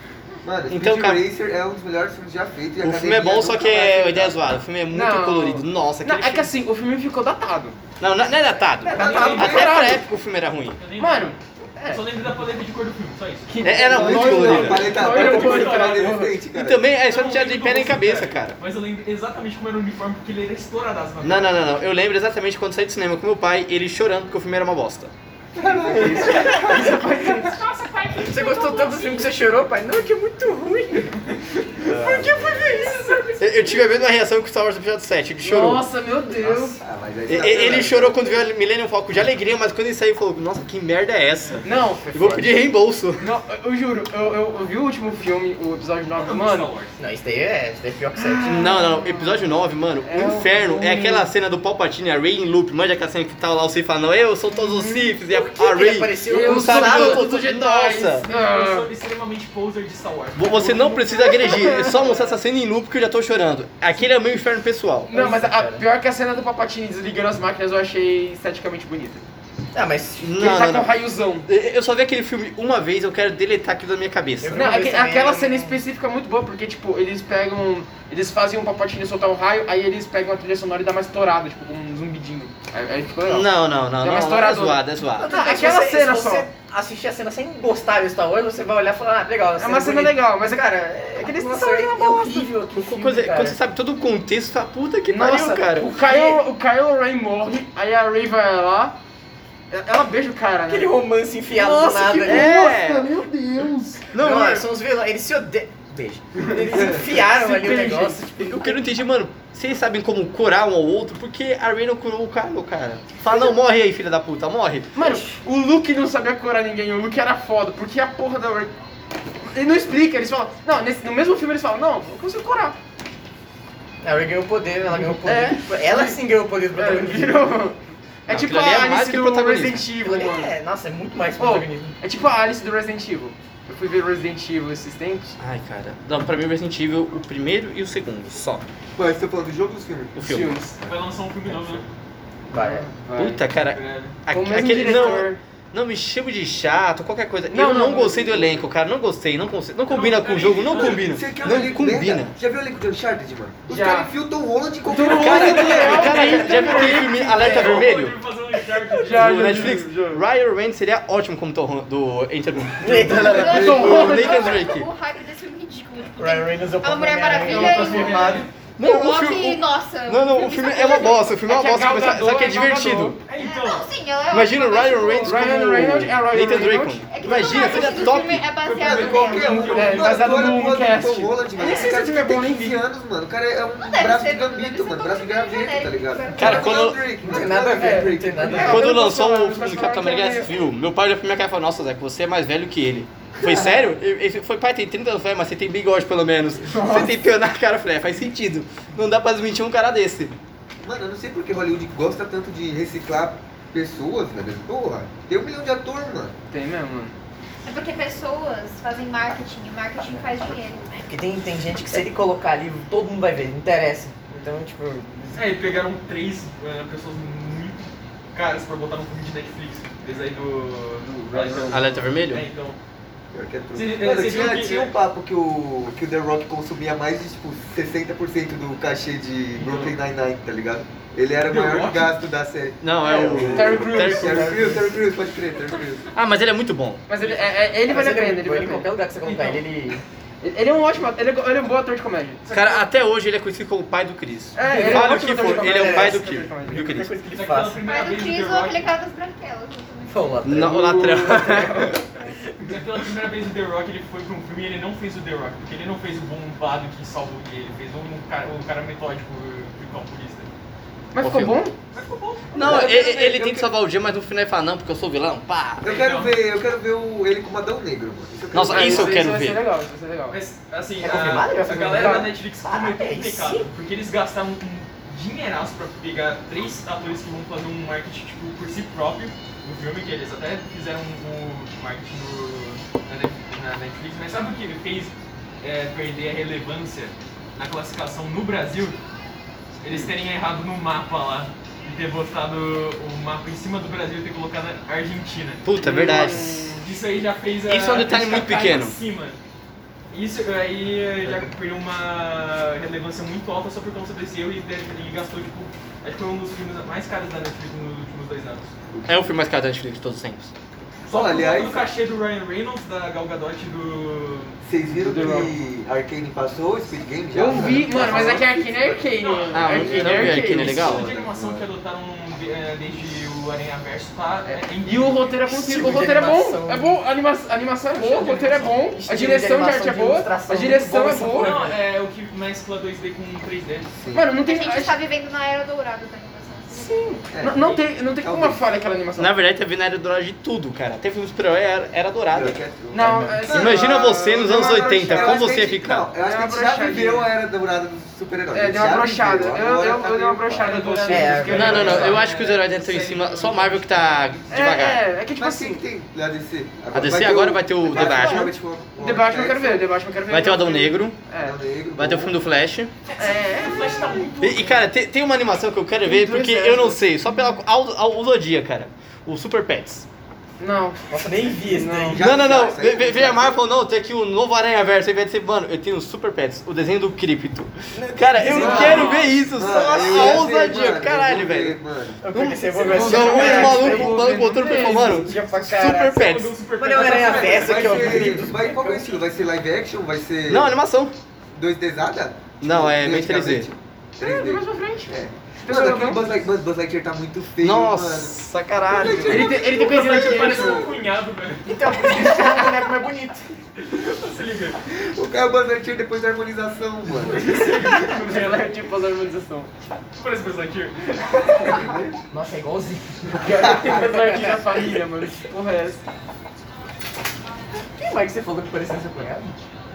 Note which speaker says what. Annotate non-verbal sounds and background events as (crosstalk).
Speaker 1: Mano,
Speaker 2: Então,
Speaker 1: então, Speed
Speaker 2: cara-
Speaker 1: Racer é um dos melhores filmes já feitos. e a
Speaker 2: O filme é
Speaker 1: academia
Speaker 2: bom, só
Speaker 1: nunca
Speaker 2: que
Speaker 1: vai
Speaker 2: é
Speaker 1: aceitar.
Speaker 2: a ideia zoada. O filme é muito
Speaker 3: Não.
Speaker 2: colorido. Nossa,
Speaker 3: Não,
Speaker 2: aquele
Speaker 3: é que
Speaker 2: filme...
Speaker 3: assim, o filme ficou datado.
Speaker 2: Não, não não é datado.
Speaker 1: Tá
Speaker 3: datado pra
Speaker 2: Até pra
Speaker 3: caralho.
Speaker 2: época o filme era ruim.
Speaker 4: Eu lembro-
Speaker 3: Mano,
Speaker 4: eu só lembro da paleta de cor do filme, só isso.
Speaker 2: É- Era
Speaker 1: Não,
Speaker 2: muito
Speaker 1: não, não,
Speaker 2: colorido.
Speaker 1: paleta
Speaker 3: Olha
Speaker 1: branca
Speaker 3: o olho,
Speaker 1: pra
Speaker 3: cara.
Speaker 1: adolescente,
Speaker 2: E
Speaker 1: cara.
Speaker 2: também, é
Speaker 4: Eu
Speaker 2: só
Speaker 4: não
Speaker 2: não tinha de
Speaker 4: lembro
Speaker 2: pé
Speaker 4: como
Speaker 2: nem cabeça,
Speaker 4: fizeram,
Speaker 2: cara.
Speaker 4: Mas eu lembro exatamente como era o uniforme, porque ele era estouradaço na
Speaker 2: Não, não, não, não. Eu lembro exatamente quando saí do cinema com meu pai, ele chorando porque o filme era uma bosta.
Speaker 3: você gostou tanto do filme que você chorou, pai? Não, que é muito ruim. Por que fazer isso?
Speaker 2: Eu, eu tive a mesma reação que o Star Wars Episódio 7, ele chorou.
Speaker 3: Nossa, meu Deus.
Speaker 1: Ah, mas
Speaker 2: E-
Speaker 1: aí
Speaker 2: e-
Speaker 1: tá
Speaker 2: Ele,
Speaker 1: vendo?
Speaker 2: chorou quando viu a Millennium Falcon de alegria, mas quando ele saiu, falou: Nossa, que merda é essa?
Speaker 3: Não, foi
Speaker 2: Eu vou
Speaker 3: forte.
Speaker 2: pedir reembolso.
Speaker 3: Não, eu juro, eu, eu, eu vi o último filme, o episódio 9, mano.
Speaker 5: Não, isso daí é, isso daí é pior que 7.
Speaker 2: Não, não, episódio 9, mano,
Speaker 3: É
Speaker 2: o inferno
Speaker 3: ruim.
Speaker 2: é aquela cena do Palpatine, a Rey em loop, manja aquela cena que tá lá o Sif falando, eu sou todos os Sifs, e a, a
Speaker 5: Ele
Speaker 2: Rey,
Speaker 5: apareceu
Speaker 2: não
Speaker 5: do
Speaker 3: tá
Speaker 2: sabe
Speaker 5: nada,
Speaker 2: que eu
Speaker 5: todo
Speaker 2: sou
Speaker 5: Jedi.
Speaker 2: Nossa,
Speaker 4: Eu
Speaker 3: Ah.
Speaker 4: sou extremamente poser de Star Wars.
Speaker 2: Vo- você não precisa agredir, é só mostrar essa cena em loop que eu já tô chorando. Aquele é o meu inferno pessoal.
Speaker 3: Não, mas a, pior que a cena do Papatini desligando as máquinas eu achei esteticamente bonita.
Speaker 5: Ah, mas
Speaker 2: Não,
Speaker 3: ele tá
Speaker 2: não,
Speaker 3: com um
Speaker 2: não.
Speaker 3: raiozão.
Speaker 2: Eu- Eu só vi aquele filme uma vez, eu quero deletar aquilo da minha cabeça.
Speaker 5: Eu-
Speaker 3: Não,
Speaker 5: Uma vez
Speaker 3: aque-
Speaker 5: também,
Speaker 3: aquela
Speaker 5: né?
Speaker 2: um-
Speaker 3: cena específica é muito boa, porque, tipo, eles pegam. Eles fazem um papatinho soltar um raio, aí eles pegam a trilha sonora e dá uma estourada, tipo, com um zumbidinho. Aí, aí ficou legal.
Speaker 2: Não, não, não, não,
Speaker 3: É uma
Speaker 2: não, é
Speaker 3: estouradora.
Speaker 2: zoado, é
Speaker 5: Não,
Speaker 2: zoado.
Speaker 5: Ah, tudo bem, se
Speaker 3: Aquela
Speaker 5: você-
Speaker 3: cena
Speaker 5: se
Speaker 3: só.
Speaker 5: você assistir a cena sem gostar de Star Wars, você vai olhar e falar, ah, legal,
Speaker 3: É uma cena
Speaker 5: bonita.
Speaker 3: legal, mas, cara,
Speaker 5: É,
Speaker 3: é que eles
Speaker 5: nossa,
Speaker 3: estão
Speaker 5: é,
Speaker 3: uma
Speaker 5: é
Speaker 3: bosta.
Speaker 5: horrível aquele filme,
Speaker 2: Quando, você-
Speaker 5: cara.
Speaker 2: quando você sabe todo o contexto, tá puta que
Speaker 3: Nossa,
Speaker 2: pariu, cara.
Speaker 3: O Kyle, o Kyle Ray morre, aí a Ray vai lá, ela beija o cara, né?
Speaker 5: Aquele romance enfiado do
Speaker 3: Nossa,
Speaker 5: nada.
Speaker 3: que
Speaker 5: ali.
Speaker 2: É.
Speaker 3: bosta, meu Deus.
Speaker 5: Não,
Speaker 2: Não,
Speaker 5: olha,
Speaker 2: é-
Speaker 5: são os vilões, eles se odeiam. Beijo.
Speaker 3: (laughs)
Speaker 5: Eles enfiaram
Speaker 3: Se
Speaker 5: ali o
Speaker 3: beijam.
Speaker 5: negócio. tipo,
Speaker 2: Eu quero entender, mano, vocês sabem como curar um ao outro? Porque a Rey não curou o Kylo, cara. Fala, não, morre aí, filha da puta, morre.
Speaker 3: Mano, o Luke não sabia curar ninguém, o Luke era foda, porque a porra da. Ele não explica, eles falam. Não, nesse- no mesmo filme eles falam, não, eu consigo curar.
Speaker 5: A Ray ganhou poder, ela ganhou poder.
Speaker 3: É.
Speaker 5: Tipo, Ela sim ganhou poder do
Speaker 3: É,
Speaker 5: protagonismo.
Speaker 3: virou. É
Speaker 2: Não,
Speaker 3: tipo
Speaker 2: aquilo ali é
Speaker 3: a
Speaker 2: mais
Speaker 3: Alice
Speaker 2: que
Speaker 3: do
Speaker 2: protagonismo.
Speaker 3: Resident Evil, mano.
Speaker 5: É, nossa, é muito mais
Speaker 3: Pô,
Speaker 5: protagonismo.
Speaker 3: é tipo a Alice do Resident Evil. Eu fui ver Resident Evil esses tempos.
Speaker 2: Ai, cara. Não, pra mim o Resident Evil, o primeiro e o segundo, só.
Speaker 1: Pô, você tá falando do jogo dos filmes?
Speaker 2: O
Speaker 3: os
Speaker 2: filme.
Speaker 3: Filmes.
Speaker 4: Vai lançar um filme novo, né?
Speaker 5: Vai. é.
Speaker 3: Vai.
Speaker 2: Puta, cara.
Speaker 4: É.
Speaker 2: a-
Speaker 3: Com o mesmo
Speaker 2: aquele,
Speaker 3: diretor.
Speaker 2: não, não me chama de chato, qualquer coisa.
Speaker 3: Não,
Speaker 2: eu não,
Speaker 3: não,
Speaker 2: gostei
Speaker 3: não.
Speaker 2: do elenco, cara. Não gostei, não conse- Não combina
Speaker 4: Não,
Speaker 2: com o
Speaker 4: é
Speaker 2: jogo, não
Speaker 4: isso.
Speaker 2: combina.
Speaker 1: Você quer o
Speaker 2: Não
Speaker 1: elenco
Speaker 2: combina.
Speaker 1: dela? Já viu o elenco de Uncharted, mano? Os
Speaker 3: Já.
Speaker 1: caras enfiam o Tom Holland com
Speaker 3: Tom Holland.
Speaker 2: Cara,
Speaker 3: Não,
Speaker 2: cara, cara, já viu aquele filme Alerta
Speaker 4: Eu
Speaker 2: Vermelho?
Speaker 4: vou fazer um Uncharted.
Speaker 3: Já,
Speaker 2: do
Speaker 3: já,
Speaker 2: Netflix?
Speaker 3: já.
Speaker 2: Ryan Reynolds seria ótimo como Tom Holland- do Enter
Speaker 3: Eu
Speaker 6: coisa.
Speaker 3: tô louco.
Speaker 2: Nathan Drake.
Speaker 6: O hype desse filme é ridículo. Tipo,
Speaker 5: Ryan Reynolds é o
Speaker 6: a Mulher
Speaker 5: Homem-Aranha.
Speaker 6: Maravilha
Speaker 4: Ela tá filmada.
Speaker 6: e
Speaker 2: Não,
Speaker 6: o
Speaker 2: o filme.
Speaker 6: Loki,
Speaker 2: o-
Speaker 6: nossa.
Speaker 2: Não, não, o filme é uma bosta, o filme é uma
Speaker 3: É que a
Speaker 2: bosta, mas
Speaker 3: Gal Gadot
Speaker 2: só que é
Speaker 3: é Gal Gadot.
Speaker 2: divertido.
Speaker 4: É,
Speaker 6: Não,
Speaker 4: então.
Speaker 6: sim, ela é
Speaker 2: Imagina o
Speaker 6: ótima,
Speaker 2: Ryan
Speaker 6: mas,
Speaker 2: Reynolds
Speaker 6: tipo,
Speaker 2: como
Speaker 3: Ryan Reynolds é Ryan
Speaker 2: Nathan
Speaker 3: Reynolds.
Speaker 2: Drake.
Speaker 6: É
Speaker 2: Imagina,
Speaker 6: que tudo mais
Speaker 2: seria
Speaker 6: do
Speaker 2: top.
Speaker 6: filme É baseado
Speaker 1: Mano, qualquer
Speaker 6: nela.
Speaker 1: um.
Speaker 3: É,
Speaker 1: Mano,
Speaker 3: baseado
Speaker 1: olha
Speaker 3: no
Speaker 1: pro
Speaker 3: Moonecast.
Speaker 1: Tom Holland, mano.
Speaker 3: Eu nem sei
Speaker 1: Esse
Speaker 3: se
Speaker 1: cara
Speaker 3: esse filme é
Speaker 1: tem
Speaker 3: bom, nem vi.
Speaker 1: 15 anos, mano. O cara é um
Speaker 6: deve
Speaker 1: braço de
Speaker 6: ser, deve
Speaker 1: gambito,
Speaker 6: ser
Speaker 1: mano.
Speaker 6: um
Speaker 1: Braço de
Speaker 6: pouquinho
Speaker 1: graveto, tá
Speaker 6: genérico,
Speaker 1: ligado?
Speaker 6: sabe?
Speaker 2: Cara,
Speaker 1: Não é
Speaker 2: quando-
Speaker 1: o Drake,
Speaker 5: Não tem
Speaker 1: mano.
Speaker 5: nada a
Speaker 1: É.
Speaker 5: ver, não tem nada a ver.
Speaker 3: É,
Speaker 2: Quando
Speaker 3: eu não
Speaker 2: lançou
Speaker 3: posso
Speaker 2: o
Speaker 3: falar,
Speaker 2: filme do
Speaker 3: mas falar
Speaker 2: Capitão
Speaker 3: que
Speaker 2: América
Speaker 3: é
Speaker 2: nesse filme, meu pai olhou pra minha cara e falou, nossa, Zé, você é mais velho que ele. Foi sério? Ele ele foi, pai, tem 30 anos, Eu falei, "É, mas você tem bigode pelo menos. Você tem pelo na cara, Eu falei, é, faz sentido. Não dá pra desmentir um cara desse.
Speaker 1: Mano, eu não sei porque Hollywood gosta tanto de reciclar pessoas, velho. Porra, tem um milhão de ator, mano.
Speaker 3: Tem mesmo, mano.
Speaker 6: É porque pessoas fazem marketing e marketing faz dinheiro.
Speaker 5: Porque tem, tem gente que se ele colocar ali, todo mundo vai ver, não interessa. Então, tipo.
Speaker 4: É, e pegaram três eh, pessoas muito caras pra botar no filme de Netflix. Desde aí do. do Horizon.
Speaker 2: Alerta vermelho?
Speaker 4: É, então.
Speaker 1: Pior que é tudo.
Speaker 4: Você-
Speaker 1: Mano,
Speaker 4: você viu
Speaker 1: tinha,
Speaker 4: que-
Speaker 3: é-
Speaker 1: tinha um papo que o, que o The Rock consumia mais de tipo 60% do cachê de Brooklyn Nine-Nine, tá ligado? Ele era o
Speaker 4: The
Speaker 1: maior
Speaker 4: Rock?
Speaker 1: gasto da série.
Speaker 2: Não, é o...
Speaker 3: Terry Crews.
Speaker 1: Terry Crews, Terry Crews, pode crer, Terry Crews.
Speaker 2: Ah, mas ele é muito bom.
Speaker 3: Mas ele, é, é- ele
Speaker 5: Mas
Speaker 3: vale a pena, ele
Speaker 5: ele,
Speaker 3: vale
Speaker 5: em
Speaker 3: a
Speaker 5: qualquer
Speaker 3: pena.
Speaker 5: lugar que você colocar ele, ele.
Speaker 3: Ele ele é um ótimo, ator, ele é, ele é um bom ator de comédia.
Speaker 2: Cara, até hoje ele é conhecido como o pai do Chris.
Speaker 3: É, ele é
Speaker 2: Fala o
Speaker 3: ótimo
Speaker 2: que
Speaker 3: ator de
Speaker 2: for, ele é o
Speaker 5: comédia,
Speaker 2: pai
Speaker 5: é,
Speaker 2: do
Speaker 5: ótimo
Speaker 2: Chris.
Speaker 3: ator de
Speaker 2: Do
Speaker 5: Qualquer
Speaker 2: Chris.
Speaker 5: coisa que ele
Speaker 4: Mas aquela
Speaker 5: faça.
Speaker 4: é primeira
Speaker 6: Mas o
Speaker 4: vez
Speaker 6: Chris
Speaker 4: do
Speaker 6: ou
Speaker 4: The
Speaker 6: aquele
Speaker 4: Rock.
Speaker 6: cara das branquelas. eu também.
Speaker 5: Pô, o Latrell.
Speaker 2: Não, o
Speaker 3: (laughs)
Speaker 2: latrão.
Speaker 4: É Pela primeira vez o The Rock ele foi pra um filme e ele não fez o The Rock, porque ele não fez o bombado que salvou ele, ele fez um cara, um cara metódico eh, que calculista.
Speaker 3: Mas
Speaker 2: Ô,
Speaker 3: ficou
Speaker 2: filho.
Speaker 3: bom?
Speaker 4: Mas ficou bom.
Speaker 2: Não,
Speaker 1: Eu
Speaker 2: e- e-
Speaker 1: quero ver,
Speaker 2: ele,
Speaker 1: eu
Speaker 2: tenta
Speaker 1: quero-
Speaker 2: salvar o dia, mas no final ele fala, não, porque eu sou vilão,
Speaker 3: Ah,
Speaker 2: pá.
Speaker 1: Eu quero
Speaker 4: Então.
Speaker 1: ver, eu quero ver o, ele como Adão Negro, mano. Ah, Isso eu quero
Speaker 2: Nossa,
Speaker 1: ver.
Speaker 2: isso eu quero
Speaker 3: vai Ser
Speaker 2: ver.
Speaker 3: legal, isso vai ser legal.
Speaker 4: Mas assim,
Speaker 5: É
Speaker 4: a,
Speaker 5: confirmado? Já foi
Speaker 4: a galera da
Speaker 3: confirmado?
Speaker 4: Netflix cometeu um
Speaker 5: Parabéns.
Speaker 4: pecado, porque eles gastaram um dinheiraço pra pegar três atores que vão fazer um marketing tipo, por si próprio no filme, que eles um, até fizeram o marketing no, na, Net- na Netflix, mas sabe o que ele fez é, perder a relevância na classificação no Brasil, eles terem errado no mapa lá. E ter botado o mapa em cima do Brasil e ter colocado a Argentina.
Speaker 2: Puta, é verdade.
Speaker 4: Isso aí já fez a.
Speaker 2: Isso é um detalhe
Speaker 4: a
Speaker 2: muito
Speaker 4: cair
Speaker 2: pequeno.
Speaker 4: Em cima. Isso aí eh, já perdeu uma relevância muito alta só por conta desse erro e deve- ele gastou, tipo, acho que foi um dos filmes mais caros da Netflix nos últimos dois anos.
Speaker 2: É o filme mais caro da Netflix de todos os tempos.
Speaker 4: Só por
Speaker 1: Aliás-
Speaker 4: conta do cachê do Ryan Reynolds, da Gal Gadot e do...
Speaker 1: Vocês viram
Speaker 3: The
Speaker 1: que Arcane passou o Speed Game já?
Speaker 3: Eu vi, mano, mas é que Arkane é Arkane.
Speaker 2: Ah, eu não vi Arkane, é legal.
Speaker 4: O de animação que adotaram eh, desde o Aranha Verso tá... é- é
Speaker 3: E o
Speaker 4: incrível.
Speaker 3: roteiro é bom,
Speaker 5: Estilo
Speaker 3: o
Speaker 5: de
Speaker 3: roteiro é bom,
Speaker 5: animação.
Speaker 3: é bom, a anima- a animação é boa, o
Speaker 4: de
Speaker 3: roteiro é
Speaker 4: animação.
Speaker 3: bom, a
Speaker 5: Estilo de
Speaker 3: direção de
Speaker 5: animação,
Speaker 3: arte é
Speaker 5: de
Speaker 3: boa,
Speaker 5: ilustração,
Speaker 3: a direção é
Speaker 5: muito boa
Speaker 3: boa.
Speaker 4: Não, é o que mescla 2D com 3D.
Speaker 3: Mano, não
Speaker 6: A
Speaker 3: tem.
Speaker 6: gente está vivendo na era dourada da animação. Sim.
Speaker 1: É.
Speaker 3: Não, não tem, não tem como uma
Speaker 1: Talvez.
Speaker 3: falha aquela animação.
Speaker 2: Na verdade, teve na era dourada de tudo, cara. Até filmes pro era, era dourada.
Speaker 1: Pior que é true.
Speaker 3: Não, é-
Speaker 1: Ah,
Speaker 2: Imagina
Speaker 3: não,
Speaker 2: você nos
Speaker 3: deu
Speaker 2: anos
Speaker 3: uma
Speaker 2: 80,
Speaker 3: brochada.
Speaker 1: Eu
Speaker 2: como
Speaker 1: acho que
Speaker 2: você
Speaker 1: a gente-
Speaker 2: fica?
Speaker 1: não, eu acho que a
Speaker 3: Deu
Speaker 1: gente
Speaker 3: uma
Speaker 1: já viveu
Speaker 3: brochadinha.
Speaker 1: a era dourada dos super-heróis.
Speaker 3: É, deu uma
Speaker 1: Já
Speaker 3: brochada.
Speaker 1: viveu,
Speaker 3: Eu,
Speaker 1: agora
Speaker 3: eu,
Speaker 1: tá
Speaker 3: eu dei uma
Speaker 1: meio-
Speaker 3: brochada do
Speaker 4: É,
Speaker 3: do-
Speaker 2: Não, não, não. Eu acho que os heróis ainda estão em cima. Só a Marvel que tá devagar.
Speaker 3: É, é, é que tipo
Speaker 1: Mas quem
Speaker 3: assim,
Speaker 1: que tem da DC?
Speaker 2: A DC agora vai ter o The Batman.
Speaker 3: o debate eu quero ver, o debate eu quero ver.
Speaker 2: Vai ter o Adão Negro,
Speaker 3: É,
Speaker 2: vai ter o filme do Flash. E,
Speaker 3: é,
Speaker 4: O Flash tá muito...
Speaker 2: e, cara, te- tem, uma animação que eu quero ver, porque eu
Speaker 5: né?
Speaker 2: não sei, só pela ao- ao ousadia, cara. O Super Pets.
Speaker 3: não.
Speaker 5: Nossa, nem vi esse daí.
Speaker 1: Já-
Speaker 2: não, não, não.
Speaker 1: já, isso aí-
Speaker 2: Vem- vem- Vem a Marvel falou, não, tem aqui um novo Aranha Verso. Aí vai ser, mano, eu tenho o Super Pets, o desenho do Cripto. Cara, eu
Speaker 1: Não.
Speaker 2: quero ver isso, só a ousadia. Caralho, velho.
Speaker 5: Eu
Speaker 2: Não,
Speaker 5: pensei, vou ver esse
Speaker 2: não,
Speaker 5: filme,
Speaker 2: um
Speaker 5: cara,
Speaker 2: maluco,
Speaker 5: eu
Speaker 2: um
Speaker 5: vou
Speaker 2: maluco
Speaker 5: ver
Speaker 2: botou no
Speaker 5: esse
Speaker 2: perfil, mano,
Speaker 5: dia pra
Speaker 2: Super
Speaker 5: caralho.
Speaker 4: um
Speaker 2: Pets.
Speaker 5: Mano, eu era a peça que eu
Speaker 1: Mas
Speaker 5: vi.
Speaker 1: qual que é o estilo? Vai ser live action? Vai ser
Speaker 2: Não, animação.
Speaker 1: 2Dzada?
Speaker 2: Não, é meio 3D.
Speaker 1: Praticamente.
Speaker 3: É, mais
Speaker 1: 3D.
Speaker 3: pra frente.
Speaker 1: É.
Speaker 3: Tem
Speaker 1: Mano,
Speaker 3: que
Speaker 1: aquele
Speaker 3: jogar.
Speaker 1: Buzz Lightyear, mano, Buzz Lightyear tá muito feio, mano.
Speaker 2: Nossa, caralho.
Speaker 3: Ele tem, ele é tipo tem coisinha
Speaker 4: Ele
Speaker 3: de
Speaker 4: parece
Speaker 3: antes.
Speaker 4: um cunhado, velho.
Speaker 5: Então, por isso que esse é um boneco mais bonito.
Speaker 4: Se liga.
Speaker 1: O cara é o Buzz Lightyear depois da harmonização, mano.
Speaker 3: Ela é tipo as (laughs) harmonização.
Speaker 4: Parece Buzz Lightyear.
Speaker 5: Nossa, é igualzinho.
Speaker 3: Apesar que já família, mano. Que porra é essa?
Speaker 5: Quem mais que você falou que parecia seu cunhado?